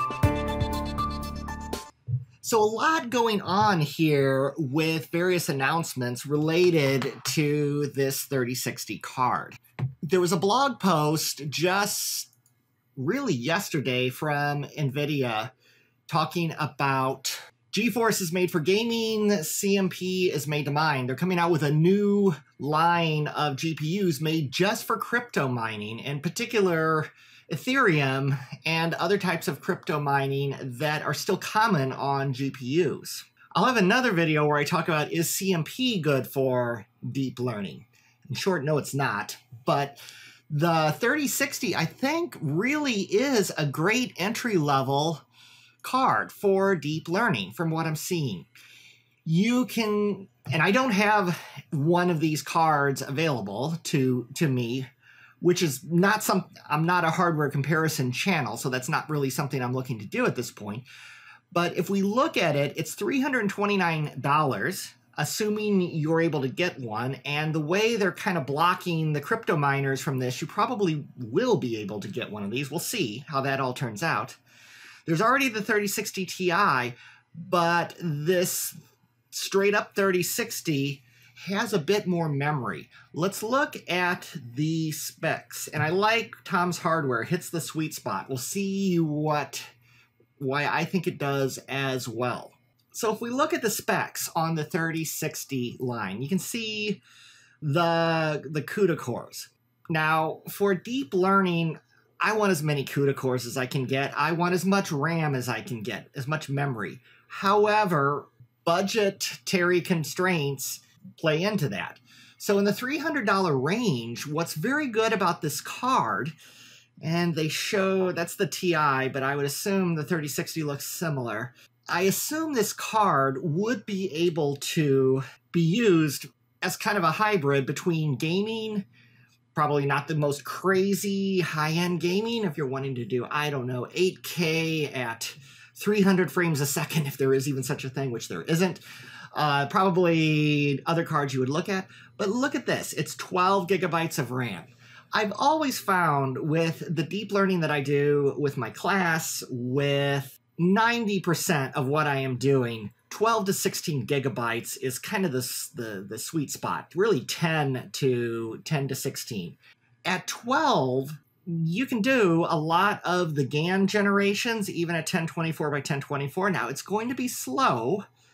So, a lot going on here with various announcements related to this 3060 card. There was a blog post just really yesterday from NVIDIA talking about GeForce is made for gaming, CMP is made to mine. They're coming out with a new line of GPUs made just for crypto mining, in particular Ethereum, and other types of crypto mining that are still common on GPUs. I'll have another video where I talk about is CMP good for deep learning? In short, no, it's not. But the 3060, I think, really is a great entry level card for deep learning from what I'm seeing. You can, and I don't have one of these cards available to, to me which is not some I'm not a hardware comparison channel, so that's not really something I'm looking to do at this point. But if we look at it, it's $329, assuming you're able to get one. And the way they're kind of blocking the crypto miners from this, you probably will be able to get one of these. We'll see how that all turns out. There's already the 3060 Ti, but this straight up 3060 has a bit more memory. Let's look at the specs. And I like Tom's Hardware, hits the sweet spot. We'll see what why I think it does as well. So if we look at the specs on the 3060 line, you can see the the CUDA cores. Now, for deep learning, I want as many CUDA cores as I can get. I want as much RAM as I can get, as much memory. However, budgetary constraints play into that. So in the $300 range, what's very good about this card, and they show that's the TI, but I would assume the 3060 looks similar. I assume this card would be able to be used as kind of a hybrid between gaming, probably not the most crazy high end gaming if you're wanting to do, I don't know, 8K at 300 frames a second, if there is even such a thing, which there isn't uh, probably other cards you would look at. But look at this it's 12 gigabytes of RAM. I've always found with the deep learning that I do with my class, with 90% of what I am doing, 12 to 16 gigabytes is kind of the, the, the sweet spot, really 10 to 10 to 16. At 12, you can do a lot of the GAN generations, even at 1024 by 1024. Now, it's going to be slow